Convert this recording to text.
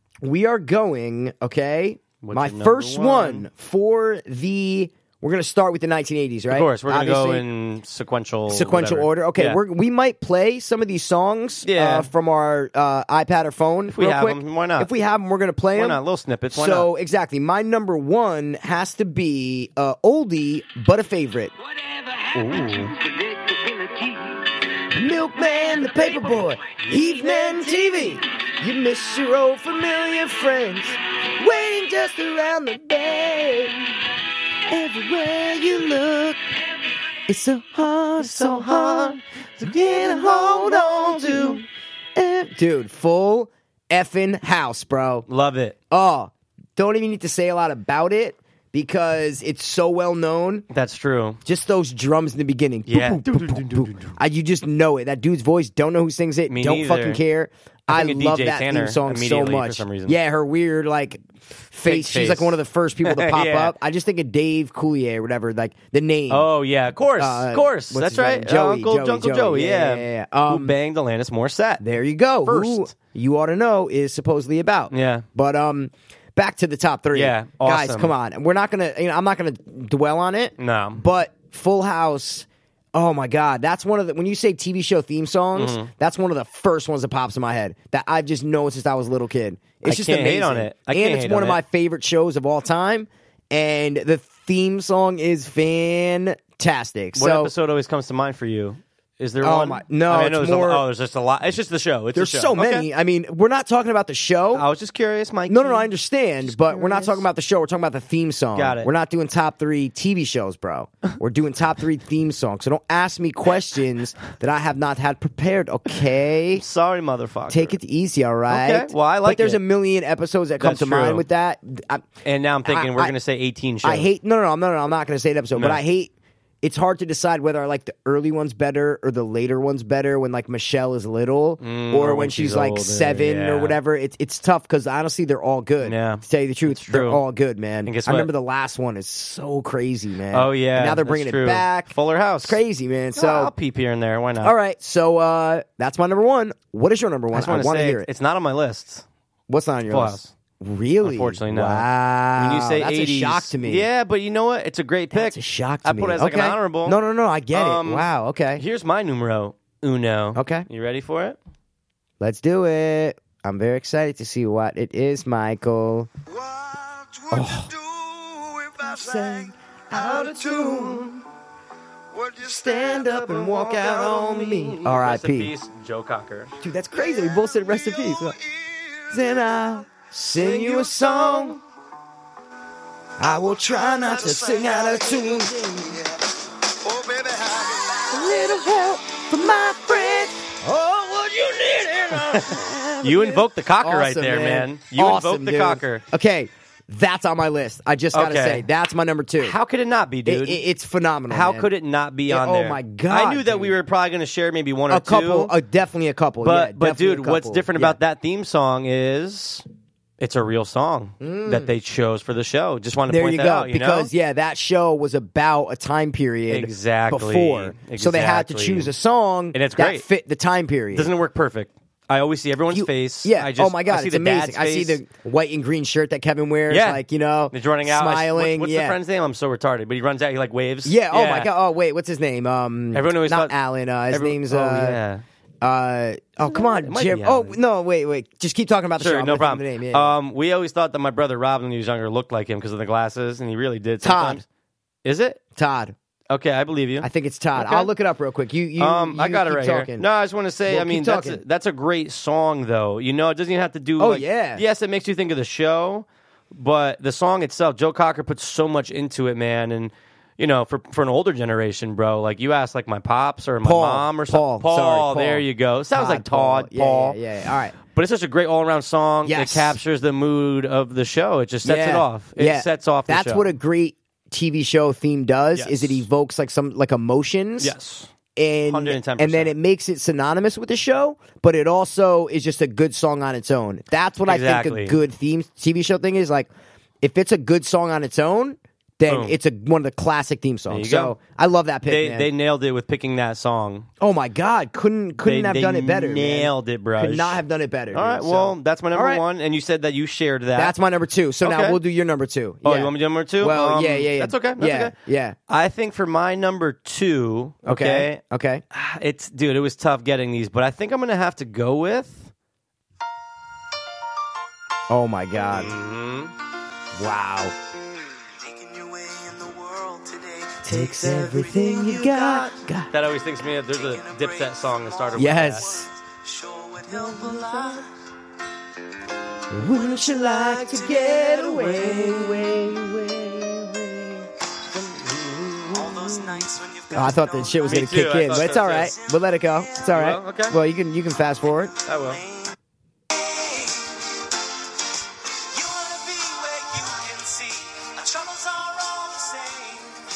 we are going, okay? What's my your number first one? one for the We're going to start with the 1980s, right? Of course, we're gonna go Obviously, in sequential sequential whatever. order. Okay, Yeah. we're, we might play some of these songs Yeah. uh, from our uh, iPad or phone. If we real have quick. 'em, why not? If we have them, we're going to play why them. not little snippets. Why so not? exactly, my number one has to be uh, oldie but a favorite. Whatever happened to predictability? Milkman, the paperboy, evening TV. You miss your old familiar friends, waiting just around the bend. Everywhere you look, it's so hard, so hard to get a hold on to. Eh, Dude, full effing house, bro. Love it. Oh, don't even need to say a lot about it because it's so well known. That's true. Just those drums in the beginning. Yeah. Boop, boop, boop, boop, boop. I- you just know it. That dude's voice. Don't know who sings it. Me don't neither. fucking care. I, think of love DJ that Tanner theme song so immediately for much. some reason. Yeah, her weird like face. She's like face. one of the first people to pop Yeah. up. I just think of Dave Coulier, or whatever. Like the name. Oh yeah, of course, Uh, of course. what's That's his name? right. Joey, Uncle Joey, Uncle Joey. Joey. Yeah, Yeah, yeah, yeah. Um, Who banged the Alanis Morissette? There you go. First. Who you ought to know is supposedly about. Yeah. But um, back to the top three. Yeah, guys, awesome. come on. We're not gonna. You know, I'm not gonna dwell on it. No. But Full House. Oh my God, that's one of the when you say TV show theme songs, Mm-hmm. that's one of the first ones that pops in my head that I've just known since I was a little kid. It's I just can't amazing. hate on it. I and can't it's hate one on of my it. favorite shows of all time, and the theme song is fantastic. What so episode always comes to mind for you? Is there Oh, one? my- no, I mean, I it's know there's a- more- oh, there's just a lot. It's just the show. It's a there's show. so Okay. many. I mean, we're not talking about the show. I was just curious, Mike. No, no, no, I understand, but we're not talking about the show. We're talking about the theme song. Got it. We're not doing top three TV shows, bro. We're doing top three theme songs. So don't ask me questions that I have not had prepared, okay? Sorry, motherfucker. Take it easy, all right? Okay, well, I like But there's it. a million episodes that come That's to mind true. with that. I, And now I'm thinking I- we're I- going to say 18 shows. I hate, no, no, no, I'm- no, no, I'm not going to say the episode, but No. I hate. It's hard to decide whether I like the early ones better or the later ones better when like Michelle is little Mm, or when, she's, like older, seven or yeah. whatever. It's it's tough because honestly they're all good. Yeah. To tell you the truth, they're true. all good, man. And guess I what? remember the last one is so crazy, man. Oh yeah. And now they're that's bringing true. it back. Fuller House. It's crazy, man. So I'll So peep here and there. Why not? all right, so uh that's my number one. What is your number I one? just want to wanna say hear it- it. it's not on my list. What's not on your Full list? House. Really? Unfortunately, no. Wow. when you say Oh, that's 80s, a shock to me. Yeah, but you know what? It's a great pick. It's a shock to I me. put it as like Okay. an honorable. No, no, no. I get Um, it. Wow. Okay. Here's my numero uno. Okay. You ready for it? Let's do it. I'm very excited to see what it is, Michael. What would you do if I sang out of tune? Would you stand up and walk out on me? Mm, Rest in R.I.P. peace, Joe Cocker. Dude, that's crazy. We both said rest in peace. Then I'll sing you a song. I will try not to sing out of tune. Oh, baby, A how little help from my friends. You invoked the Cocker right Awesome, there, man. You Awesome, invoked the dude. Cocker. Okay, that's on my list. I just gotta Okay. say, that's my number two. How could it not be, It- dude? it- it's phenomenal. How man. could it not be Yeah, on oh there? my God, I knew that dude. we were probably going to share maybe one or A couple, two. uh, definitely a couple. but yeah, but definitely a dude, what's couple. different Yeah. about that theme song is it's a real song that they chose for the show. Just wanted Mm. to There point you that go. out. You because know? yeah, that show was about a time period Exactly. before, so they had to Exactly. choose a song And it's that great. fit the time period. doesn't it work perfect? I always see everyone's You- face. Yeah. I just, oh my god, I see it's the dad's amazing. I see face. the white and green shirt that Kevin wears. Yeah. Like you know, He's running out. I- smiling. what- what's yeah. the friend's name? I'm so retarded. But he runs out. He like waves. Yeah. Oh my god. Oh wait, what's his name? Um, Everyone always not thought- Alan. Uh, his Every- name's. oh, Uh, yeah. Uh, oh come It on, might Jim. be Oh Alan. no, wait, wait. Just keep talking about the show. Sure, I'm no gonna think of problem. The name. Yeah, yeah. Um, we always thought that my brother Rob, when he was younger, looked like him because of the glasses, and he really did. Todd. Sometimes. Is it Todd. okay? I believe you. I think it's Todd. Okay. I'll look it up real quick. You, you. um, I you got it keep right talking. here. No, I just want to say, Well, I keep mean, that's a, talking. that's a great song, though. You know, it doesn't even have to do. Oh, like- yeah. Yes, it makes you think of the show, but the song itself, Joe Cocker puts so much into it, man, and. You know, for for an older generation, bro, like you asked, like my pops or my Paul. mom or Paul. something. Paul, Sorry, Paul. there you go. Sounds like Todd, Yeah, Paul. Yeah, yeah, yeah. All right. But it's such a great all around song. Yes. It captures the mood of the show. It just sets yeah. it off. It yeah. sets off the That's show. what a great TV show theme does Yes. is it evokes like some like emotions. Yes. And 110%. and then it makes it synonymous with the show, but it also is just a good song on its own. That's what I think Exactly. a good theme TV show thing is like if it's a good song on its own, then Boom. it's a one of the classic theme songs. There you So go. I love that pick, They man. they nailed it with picking that song. oh my God, couldn't couldn't They- have they done it better. man. Nailed it, bro. Could not have done it better. All right. dude, so- Well, that's my number All right. one, and you said that you shared that. That's my number two. So now Okay. we'll do your number two. Oh, yeah. you want me to do number two? Well, Um, yeah, yeah, yeah. That's okay. That's yeah, okay. yeah. I think for my number two, Okay. Okay. okay, it's dude, it was tough getting these, but I think I'm gonna have to go with. Oh my God. Wow. Making your way in the world today. Takes everything you got. God. That always thinks me of there's a Dipset song that started Yes. Sure would help a lot. Wouldn't you like to get away? All those nights when you've Oh, got I thought no that shit was Me gonna too, kick I in, thought but it's so all too. right. We'll let it go. It's all right. Well, okay. Well, you can you can fast forward. with that. I will. You wanna be where you can see. Our troubles are all the same.